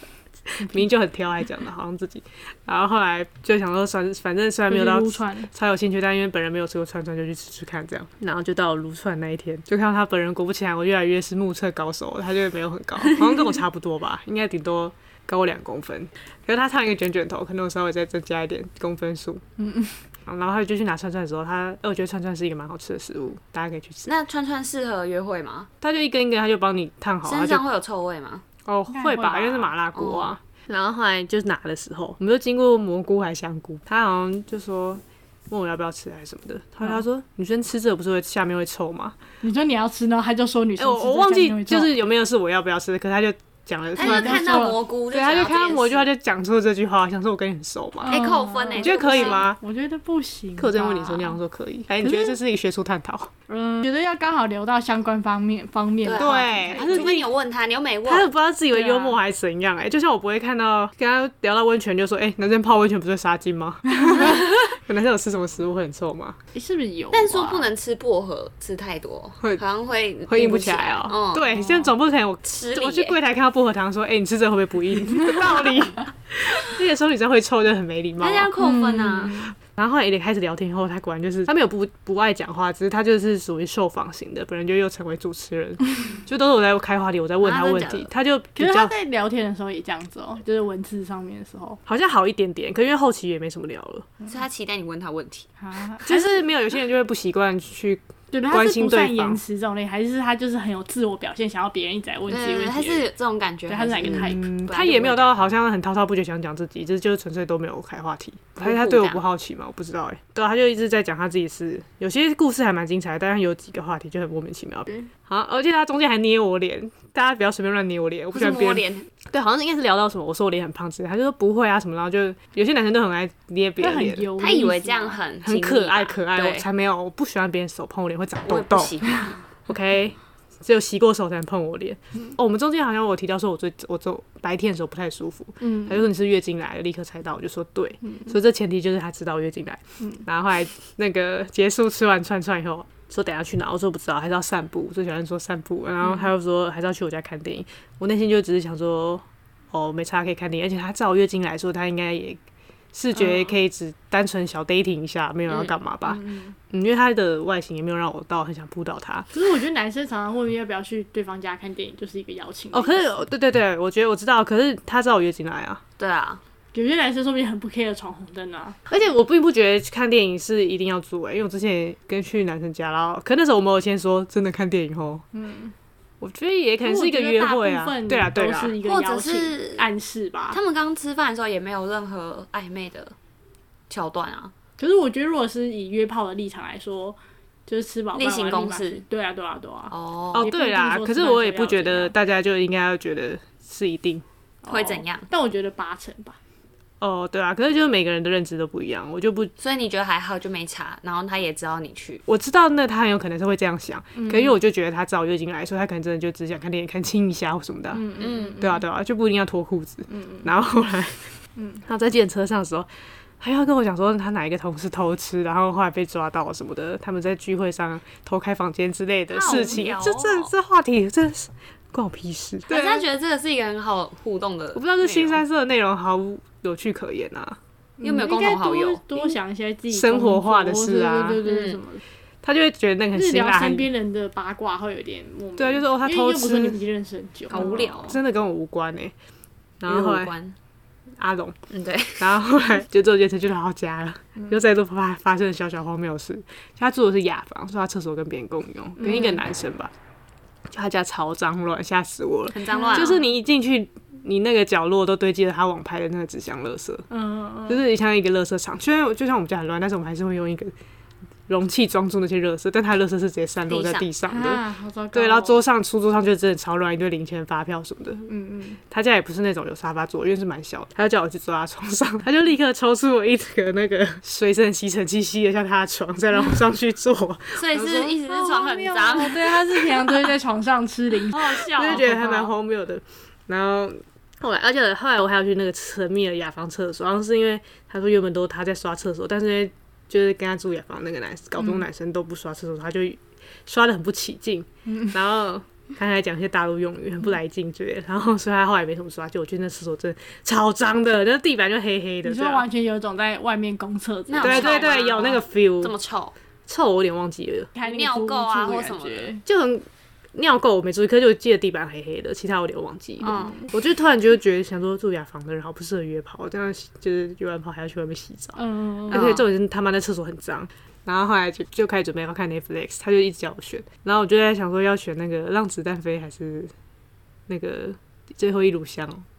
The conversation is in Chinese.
明明就很挑，还讲的好像自己，然后后来就想说算，反正虽然没有到撸串，超有兴趣，但因为本人没有吃过串串，就去吃吃看这样。然后就到了撸串那一天，就看到他本人，果不其然，我越来越是目测高手，他就没有很高，好像跟我差不多吧，应该顶多高我两公分。可是他烫一个卷卷头，可能我稍微再增加一点公分数。嗯嗯。然后他就去拿串串的时候，他，呃我觉得串串是一个蛮好吃的食物，大家可以去吃。那串串适合约会吗？他就一根一根，他就帮你烫好，他身就上会有臭味吗？哦，应该会会吧，吧嗯因为是麻辣锅啊。然后后来就是拿的时候，我们就经过蘑菇还香菇，他好像就说问我要不要吃还是什么的。他他说、女生吃这个不是会下面会臭吗？你说你要吃呢，他就说女哎、生我吃我这忘记样会就中是有没有是我要不要吃，可是他就讲了，他突然就看到蘑菇，对，他就看到我就他就就讲出这句话，想说我跟你很熟嘛，哎扣分哎，你觉得可以吗？哦我觉得不行吧。可我真问你说，你好像说可以，哎、你觉得这是一个学术探讨？嗯，觉得要刚好聊到相关方面方面哎的对话对题他这个意思？是除非你哎有问他，你又没他也问，不知道自以为幽默还是怎样哎、就像我不会看到跟他聊到温泉就说，哎、男生泡温泉不是会杀精吗？男生有吃什么食物会很臭吗？才是不是有啊？但说不能吃薄荷，吃太多会好像会会硬不起起来哦。嗯，对，现在总不可能我吃我去力耶。柜台看到薄荷糖说，哎、你吃这会不会不硬？ 有道理。那个时候女生会臭就很没礼貌大家啊、要扣分啊！然后后来也开始聊天后，他果然就是他没有不不爱讲话，只是他就是属于受访型的，本人就又成为主持人，就都是我在开话题，我在问啊他真的问假题，的他就可比是他较在聊天的时候也这样子哦，就是文字上面的时候好像好一点点。可因为后期也没什么聊了，是他期待你问他问题，啊，就是没有有些人就会不习惯去对，他关是心不对方善言辞这种类，还是他就是很有自我表现，想要别人一直在问自己问对，嗯题？他是有这种感觉，对他是哪个还 type？嗯，本来他就也不没有会到好像很滔滔不绝想讲自己，这就是纯粹都没有开话题。普还是他对这我样不好奇嘛？我不知道哎、对啊，他就一直在讲他自己是有些故事还蛮精彩，但是有几个话题就很莫名其妙嗯。好，而且他中间还捏我脸，大家不要随便乱捏我脸，我不不喜是欢别摸人。脸，对，好像是应该是聊到什么，我说我脸很胖之类，他就说不会啊什么，然后就有些男生都很爱捏别嗯他人很脸，油，他以为这样很很亲密可吧爱可爱，对我才没有，我不喜欢别人手碰我脸会长我痘也不痘。喜欢， OK，只有洗过手才能碰我脸。哦，我们中间好像我有提到说我最我中白天的时候不太舒服，嗯他就说你是月经来了，立刻猜到，我就说对，所以这前提就是他知道我月经来。嗯然后后来那个结束吃完串串以后，说等一下去哪，我说不知道，还是要散步，最喜欢说散步。然后他又说还是要去我家看电影，我内心就只是想说，哦，没差可以看电影，而且他照我月经来说，他应该也视觉也可以只单纯小 dating 一下，没有要干嘛吧？嗯，因为他的外形也没有让我到很想扑倒他。可是我觉得男生常常问要不要去对方家看电影，就是一个邀请的哦，意思。可是对对对，我觉得我知道，可是他知道我月经来啊。对啊，有些男生说不定很不 care 闯红灯啊，而且我并不觉得看电影是一定要住诶、因为我之前也跟去男生家，然后可那时候我们有先说真的看电影哦，嗯，我觉得也可能是一个约会啊因为我觉得大部，分对啦对都啦，是一个或邀者请是暗示吧他。们刚吃饭的时候也没有任何暧昧的桥段啊。可是我觉得，如果是以约炮的立场来说，就是吃饱饭例行完立公马事去对啊，对啊，对啊，哦，哦也不对啦，一定说可是吃饭我也的时候不觉要怎得样大家就应该要觉得是一定会怎样哦但我觉得八成吧。哦，对啊，可是就是每个人的认知都不一样，我就不所以你觉得还好就没查，然后他也知道你去。我知道那他很有可能是会这样想，嗯可因为我就觉得他知道月经来，所以他可能真的就只想看电影看亲一下或什么的啊、嗯，嗯对啊，对啊，就不一定要脱裤子。然后 后来，然后在检车上的时候，他又要跟我讲说他哪一个同事偷吃，然后后来被抓到什么的，他们在聚会上偷开房间之类的好事情，无聊这这哦这话题真的是关我屁事。可对是啊，他觉得这个是一个很好互动的内容，我不知道这新三色的内容毫无有趣可言啊。又没有共同好友应该多多想一些自己生活化的事啊工作或者对对对嗯什么的，他就会觉得那个很就是辛聊辣，身边人的八卦会有点莫名。对啊就说哦他因为偷又不是吃你们已经认识很久，好无聊哦，真的跟我无关哎、然后与我后无来关。阿龙，嗯，对，然后后来就坐计程车就来到家了，又再度发发生了小小荒谬事。他住的是雅房，所以他厕所跟别人共用，跟一个男生吧。就他家超脏乱，吓死我了！很脏乱啊，就是你一进去，你那个角落都堆积了他网拍的那个纸箱垃圾，嗯嗯嗯，就是像一个垃圾场。虽然就像我们家很乱，但是我们还是会用一个容器装住那些垃圾，但他的垃圾是直接散落在地上的。啊，好糟糕哦。对，然后桌上、书桌上就真的超乱，一堆零钱、发票什么的。嗯嗯，他家也不是那种有沙发坐，因为是蛮小的，他就叫我去坐他床上， 他就立刻抽出我一个那个随身吸尘器吸了一下他的床，再让我上去 坐，所以是一直是床很脏，哦，对，他是平常都会在床上吃零食，好好笑我哦。就觉得还蛮荒谬的。然后后来，而且后来我还要去那个神秘的雅房厕所，好像是因为他说原本都是他在刷厕所，但是因为就是跟他住雅房那个男高中男生都不刷厕所，他就刷的很不起劲，嗯然后。他还讲一些大陆用语，很不来劲之类的，然后所以他后来没什么刷，就我去那厕所真的超脏的，那地板就黑黑的。啊你这说样。完全有一种在外面公厕之类那的，对有对臭吗对，有那个这 feel，么臭，臭我有点忘记了，看那个尿租屋垢啊处的或感什么的觉就很尿垢我没注意，可是我记得地板黑黑的，其他我有点忘记了。嗯，我就突然就觉得想说住雅房的人好不适合约炮，这样就是约完炮还要去外面洗哦澡，嗯，嗯而且重点是他妈那厕所很脏。然后后来就就开始准备要看 Netflix，他就一直叫我选，然后我就在想说要选那个《让子弹飞》还是那个《最后一炉香》